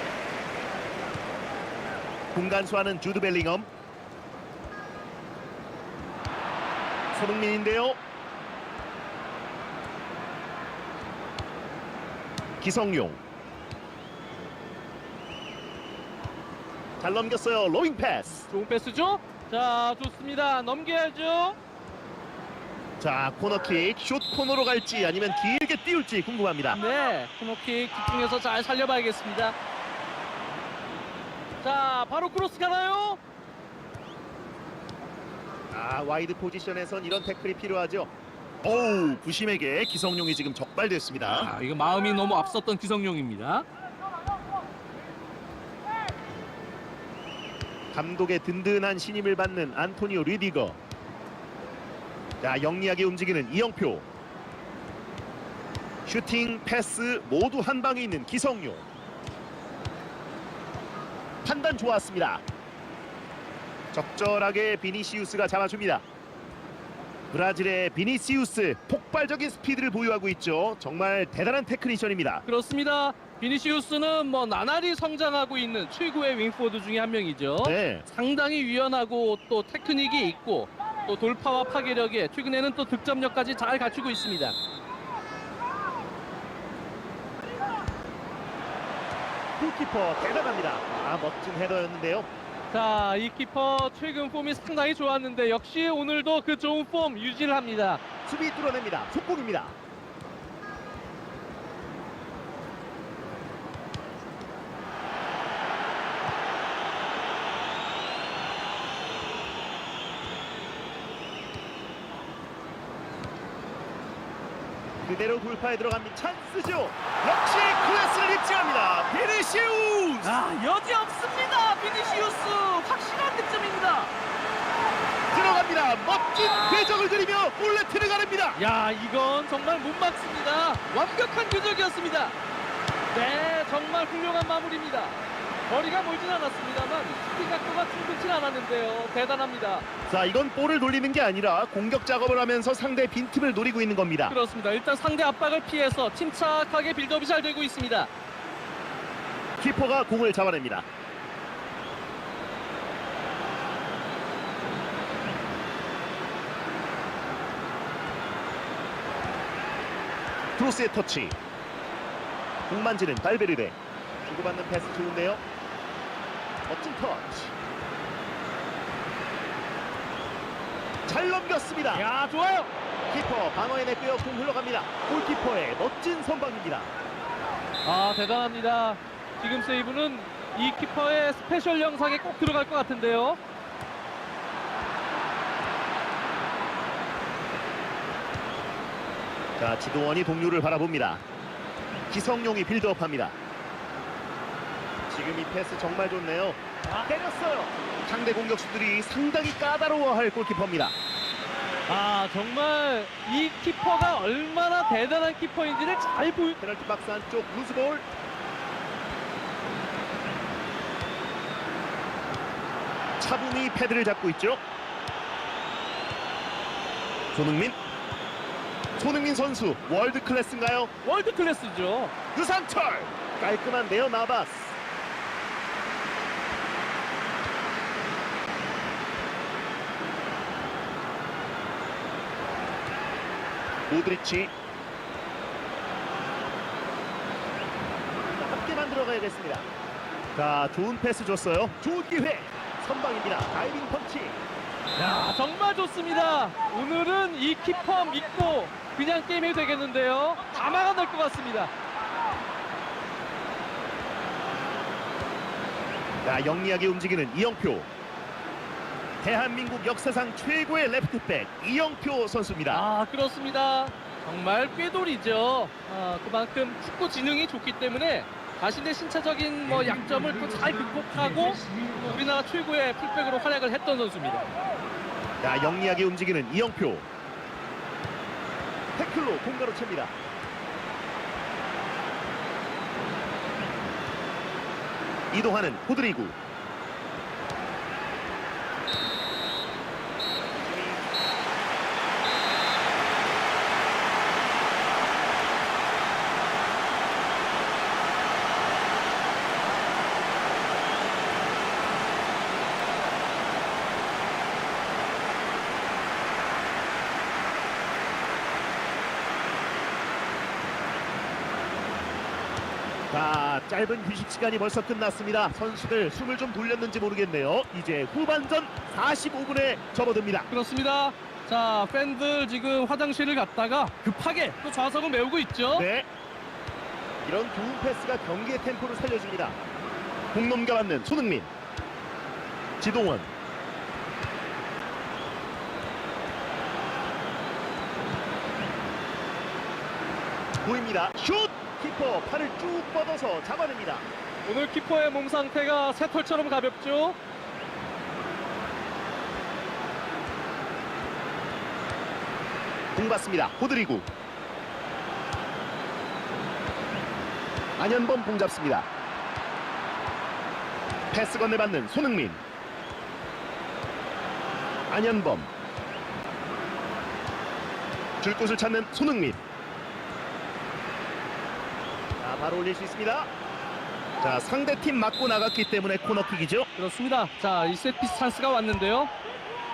공간수하는 주드 벨링엄 손흥민인데요. 기성용 잘 넘겼어요. 로잉 패스. 좋은 패스죠? 자, 좋습니다. 넘겨야죠. 자 코너킥 슛 코너로 갈지 아니면 길게 띄울지 궁금합니다. 네, 코너킥 집중해서 잘 살려봐야겠습니다. 자, 바로 크로스 가나요? 아 와이드 포지션에선 이런 태클이 필요하죠. 오우 부심에게 기성용이 지금 적발됐습니다. 아, 이거 마음이 너무 앞섰던 기성용입니다. 감독의 든든한 신임을 받는 안토니오 리디거. 자 영리하게 움직이는 이영표. 슈팅, 패스 모두 한 방에 있는 기성용. 판단 좋았습니다. 적절하게 비니시우스가 잡아줍니다. 브라질의 비니시우스 폭발적인 스피드를 보유하고 있죠. 정말 대단한 테크니션입니다. 그렇습니다. 비니시우스는 뭐 나날이 성장하고 있는 최고의 윙포드 중에 한 명이죠. 네, 상당히 유연하고 또 테크닉이 있고 또 돌파와 파괴력에 최근에는 또 득점력까지 잘 갖추고 있습니다. 골키퍼 대단합니다. 아 멋진 헤더였는데요. 자, 이 키퍼 최근 폼이 상당히 좋았는데 역시 오늘도 그 좋은 폼 유지를 합니다. 수비 뚫어냅니다. 속공입니다. 그대로 돌파에 들어갑니다. 찬스죠. 역시 클래스를 입증합니다. 비니시우스. 아, 여지. 비니시우스 확실한 득점입니다. 들어갑니다. 멋진 궤적을 그리며 몰래 들어가냅니다. 야, 이건 정말 못 막습니다. 완벽한 궤적이었습니다. 네, 정말 훌륭한 마무리입니다. 거리가 멀진 않았습니다만 슈팅 각도가 충분치 않았는데요. 대단합니다. 자, 이건 볼을 돌리는 게 아니라 공격 작업을 하면서 상대 빈틈을 노리고 있는 겁니다. 그렇습니다. 일단 상대 압박을 피해서 침착하게 빌드업이 잘 되고 있습니다. 키퍼가 공을 잡아냅니다. 크로스의 터치. 공 만지는 발베르데. 주고받는 패스 좋은데요. 멋진 터치. 잘 넘겼습니다. 야, 좋아요. 키퍼 방어에 내빼어 공 흘러갑니다. 골키퍼의 멋진 선방입니다. 아, 대단합니다. 지금 세이브는 이 키퍼의 스페셜 영상에 꼭 들어갈 것 같은데요. 자 지도원이 동료를 바라봅니다. 기성용이 빌드업합니다. 지금 이 패스 정말 좋네요. 아, 때렸어요. 상대 공격수들이 상당히 까다로워할 골키퍼입니다. 아, 정말 이 키퍼가 얼마나 대단한 키퍼인지를 잘 보여. 페널티 박스 안쪽 루즈볼. 차분히 패드를 잡고 있죠. 손흥민. 손흥민 선수 월드 클래스인가요? 월드 클래스죠. 유상철! 깔끔한데요 나바스. 모드리치. 함께 만들어가야겠습니다. 자 좋은 패스 줬어요. 좋은 기회. 선방입니다. 다이빙 펀치 야, 정말 좋습니다. 오늘은 이 키퍼 믿고 그냥 게임해도 되겠는데요. 다 막아낼 것 같습니다. 자 영리하게 움직이는 이영표 대한민국 역사상 최고의 레프트백 이영표 선수입니다 아, 그렇습니다. 정말 꾀돌이죠. 아, 그만큼 축구 지능이 좋기 때문에 자신의 신체적인 뭐 약점을 또 잘 극복하고 우리나라 최고의 풀백으로 활약을 했던 선수입니다. 자 영리하게 움직이는 이영표 태클로 공가로 챕니다. 이동하는 호드리구. 자, 짧은 휴식 시간이 벌써 끝났습니다. 선수들 숨을 좀 돌렸는지 모르겠네요. 이제 후반전 45분에 접어듭니다. 그렇습니다. 자, 팬들 지금 화장실을 갔다가 급하게 또 좌석을 메우고 있죠. 네. 이런 좋은 패스가 경기의 템포를 살려줍니다. 공 넘겨받는 손흥민. 지동원. 보입니다. 슛! 키퍼 팔을 쭉 뻗어서 잡아냅니다. 오늘 키퍼의 몸 상태가 새털처럼 가볍죠. 공 받습니다. 호드리구. 안현범 공 잡습니다. 패스 건네받는 손흥민. 안현범. 줄 곳을 찾는 손흥민. 자, 바로 올릴 수 있습니다. 자, 상대팀 맞고 나갔기 때문에 코너킥이죠. 그렇습니다. 자, 이 세트피스 찬스가 왔는데요.